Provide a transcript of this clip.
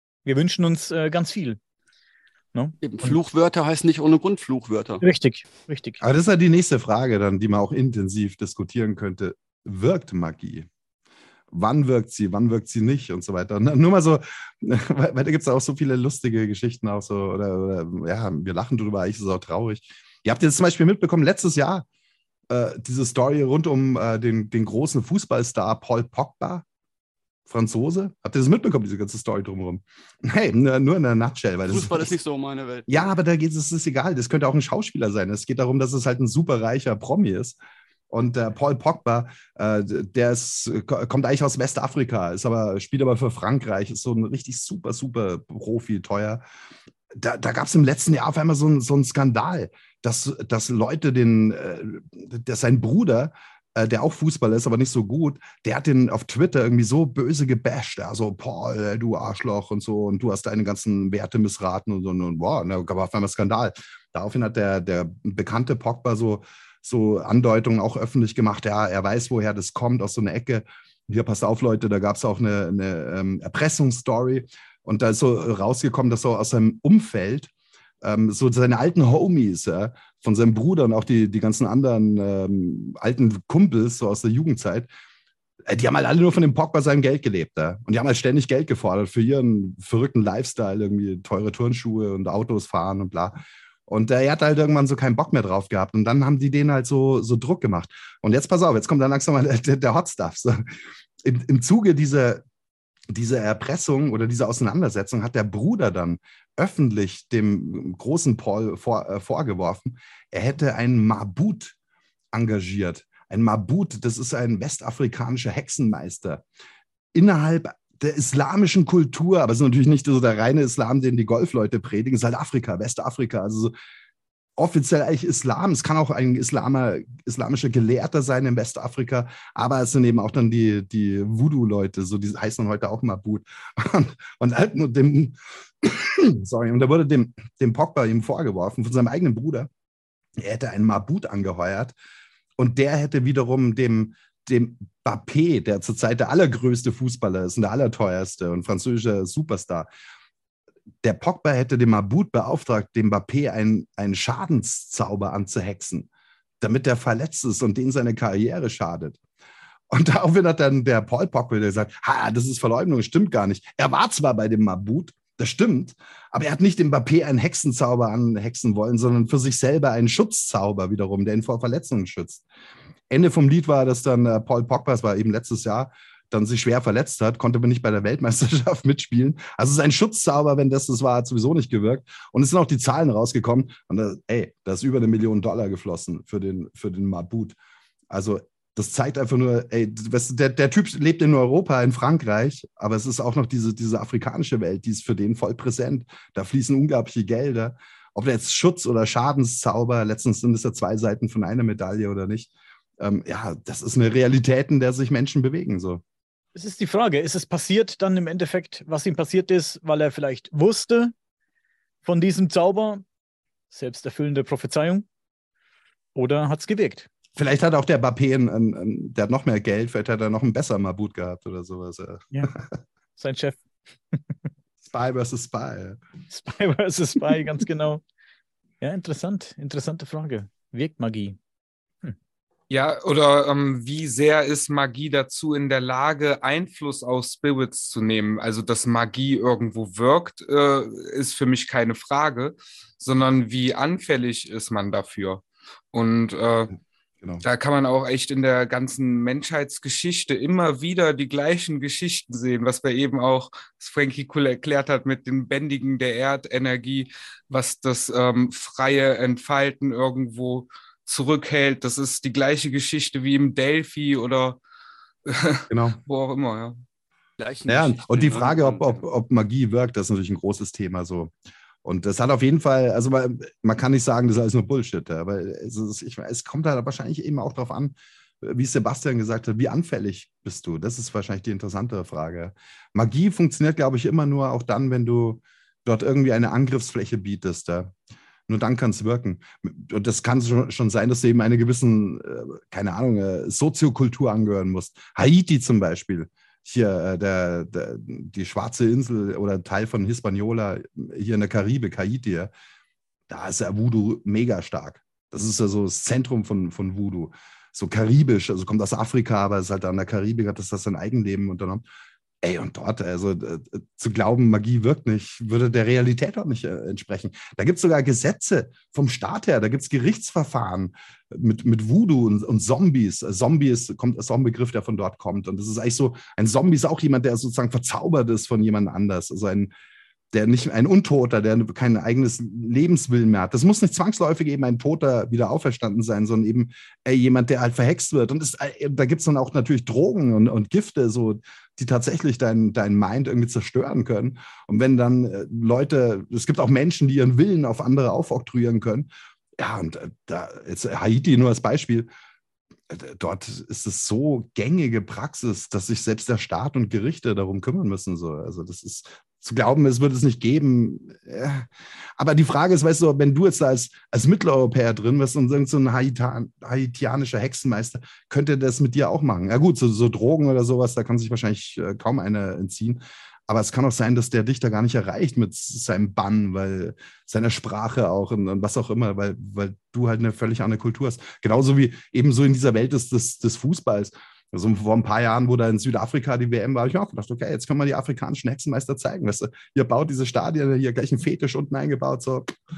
Wir wünschen uns äh, ganz viel. No? Ne? Eben, Fluchwörter heißen nicht ohne Grund Fluchwörter. Richtig, richtig. Aber das ist ja die nächste Frage dann, die man auch intensiv diskutieren könnte. Wirkt Magie? Wann wirkt sie, wann wirkt sie nicht und so weiter. Nur mal so, weil, da gibt es auch so viele lustige Geschichten auch so, oder, oder, ja, wir lachen drüber, eigentlich ist es auch traurig. Ihr habt jetzt zum Beispiel mitbekommen, letztes Jahr äh, diese Story rund um äh, den, den großen Fußballstar Paul Pogba, Franzose. Habt ihr das mitbekommen, diese ganze Story drumherum? Hey, nur in der Nutshell. Weil Fußball ist, ist nicht so meine Welt. Ja, aber da geht es, ist egal. Das könnte auch ein Schauspieler sein. Es geht darum, dass es halt ein super reicher Promi ist und äh, Paul Pogba, äh, der ist, kommt eigentlich aus Westafrika, ist aber, spielt aber für Frankreich, ist so ein richtig super, super Profi, teuer. Da, da gab es im letzten Jahr auf einmal so, ein, so einen Skandal, dass, dass Leute den, äh, dass sein Bruder, äh, der auch Fußballer ist, aber nicht so gut, der hat den auf Twitter irgendwie so böse gebasht. Also, Paul, du Arschloch und so, und du hast deine ganzen Werte missraten und so. Und und da gab auf einmal Skandal. Daraufhin hat der, der bekannte Pogba so so Andeutungen auch öffentlich gemacht, ja, er weiß, woher das kommt, aus so einer Ecke. Hier, passt auf, Leute, da gab es auch eine, eine ähm, Erpressungsstory. Und da ist so rausgekommen, dass so aus seinem Umfeld ähm, so seine alten Homies, ja, von seinem Bruder und auch die, die ganzen anderen ähm, alten Kumpels so aus der Jugendzeit, äh, die haben halt alle nur von dem Pogba seinem Geld gelebt. Ja? Und die haben halt ständig Geld gefordert für ihren verrückten Lifestyle, irgendwie teure Turnschuhe und Autos fahren und bla. Und er hat halt irgendwann so keinen Bock mehr drauf gehabt. Und dann haben die denen halt so, so Druck gemacht. Und jetzt pass auf, jetzt kommt dann langsam mal der, der Hot Stuff. So, im, Im Zuge dieser, dieser Erpressung oder dieser Auseinandersetzung hat der Bruder dann öffentlich dem großen Paul vor, äh, vorgeworfen, er hätte einen Mabut engagiert. Ein Mabut, das ist ein westafrikanischer Hexenmeister. Innerhalb der islamischen Kultur, aber es ist natürlich nicht so der reine Islam, den die Golfleute predigen, es ist halt Afrika, Westafrika, also so offiziell eigentlich Islam. Es kann auch ein Islamer, islamischer Gelehrter sein in Westafrika, aber es sind eben auch dann die, die Voodoo-Leute, so die heißen heute auch Mabut. Und, und halt nur dem, sorry, und da wurde dem, dem Pogba ihm vorgeworfen von seinem eigenen Bruder, er hätte einen Mabut angeheuert und der hätte wiederum dem, dem Bappé, der zurzeit der allergrößte Fußballer ist und der allerteuerste und französischer Superstar, der Pogba hätte dem Mabut beauftragt, dem Bappé einen, einen Schadenszauber anzuhexen, damit er verletzt ist und den seine Karriere schadet. Und daraufhin hat dann der Paul Pogba gesagt, ha, das ist Verleumdung, stimmt gar nicht. Er war zwar bei dem Mabut, das stimmt, aber er hat nicht dem Bappé einen Hexenzauber anhexen wollen, sondern für sich selber einen Schutzzauber wiederum, der ihn vor Verletzungen schützt. Ende vom Lied war, dass dann äh, Paul Pogba, das war eben letztes Jahr, dann sich schwer verletzt hat, konnte aber nicht bei der Weltmeisterschaft mitspielen. Also es ist ein Schutzzauber, wenn das das war, hat sowieso nicht gewirkt. Und es sind auch die Zahlen rausgekommen. Und da, ey, da ist über eine Million Dollar geflossen für den, für den Mabut. Also das zeigt einfach nur, ey, der, der Typ lebt in Europa, in Frankreich, aber es ist auch noch diese, diese afrikanische Welt, die ist für den voll präsent. Da fließen unglaubliche Gelder. Ob der jetzt Schutz oder Schadenszauber, letztens sind es ja zwei Seiten von einer Medaille oder nicht. Ähm, ja, das ist eine Realität, in der sich Menschen bewegen. So. Es ist die Frage, ist es passiert dann im Endeffekt, was ihm passiert ist, weil er vielleicht wusste von diesem Zauber, selbsterfüllende Prophezeiung, oder hat es gewirkt? Vielleicht hat auch der Bappé, einen, einen, der hat noch mehr Geld, vielleicht hat er noch einen besseren Mabut gehabt oder sowas. Ja, sein Chef. Spy versus Spy. Spy versus Spy, ganz genau. Ja, interessant. Interessante Frage. Wirkt Magie? Ja, oder ähm, wie sehr ist Magie dazu in der Lage, Einfluss auf Spirits zu nehmen? Also, dass Magie irgendwo wirkt, äh, ist für mich keine Frage, sondern wie anfällig ist man dafür? Und äh, Genau. Da kann man auch echt in der ganzen Menschheitsgeschichte immer wieder die gleichen Geschichten sehen, was wir eben auch, was Frankie cool erklärt hat mit dem Bändigen der Erdenergie, was das ähm, freie Entfalten irgendwo zurückhält. Das ist die gleiche Geschichte wie im Delphi oder genau. wo auch immer, ja. Ja, und die? Frage, ob, ob, ob Magie wirkt, das ist natürlich ein großes Thema. So. Und das hat auf jeden Fall, also man, man kann nicht sagen, das ist alles nur Bullshit, aber es, ist, ich, es kommt halt wahrscheinlich eben auch darauf an, wie Sebastian gesagt hat, wie anfällig bist du? Das ist wahrscheinlich die interessantere Frage. Magie funktioniert, glaube ich, immer nur auch dann, wenn du dort irgendwie eine Angriffsfläche bietest. Ja. Nur dann kann es wirken. Und das kann schon sein, dass du eben einer gewissen, äh, keine Ahnung, äh, Soziokultur angehören musst. Haiti zum Beispiel hier äh, der, der, die schwarze Insel oder Teil von Hispaniola hier in der Karibik, Haiti, da ist ja Voodoo mega stark. Das ist ja so das Zentrum von, von Voodoo. So karibisch, also kommt aus Afrika, aber ist halt an der Karibik, hat das, das sein Eigenleben unternommen. Ey, und dort, also äh, zu glauben, Magie wirkt nicht, würde der Realität auch nicht äh, entsprechen. Da gibt es sogar Gesetze vom Staat her, da gibt es Gerichtsverfahren mit, mit Voodoo und, und Zombies. Zombie ist, kommt, ist ein Begriff, der von dort kommt. Und das ist eigentlich so, ein Zombie ist auch jemand, der sozusagen verzaubert ist von jemand anders. Also ein, der nicht ein Untoter, der kein eigenes Lebenswillen mehr hat. Das muss nicht zwangsläufig eben ein Toter wieder auferstanden sein, sondern eben ey, jemand, der halt verhext wird. Und das, äh, da gibt es dann auch natürlich Drogen und, und Gifte, so, die tatsächlich dein, dein Mind irgendwie zerstören können. Und wenn dann äh, Leute, es gibt auch Menschen, die ihren Willen auf andere aufoktroyieren können. Ja, und äh, da jetzt Haiti nur als Beispiel. Dort ist es so gängige Praxis, dass sich selbst der Staat und Gerichte darum kümmern müssen. So. Also das ist zu glauben, es würde es nicht geben. Aber die Frage ist, weißt du, wenn du jetzt da als, als Mitteleuropäer drin bist und so ein Haitan, haitianischer Hexenmeister, könnte das mit dir auch machen. Ja gut, so, so Drogen oder sowas, da kann sich wahrscheinlich äh, kaum einer entziehen. Aber es kann auch sein, dass der Dichter gar nicht erreicht mit seinem Bann, weil seiner Sprache auch und, und, was auch immer, weil, weil du halt eine völlig andere Kultur hast. Genauso wie ebenso in dieser Welt des, des, des Fußballs. Also vor ein paar Jahren, wo da in Südafrika die WM war, habe ich auch gedacht, okay, jetzt können wir die afrikanischen Hexenmeister zeigen. Weißt du, ihr baut diese Stadien, hier gleich einen Fetisch unten eingebaut, so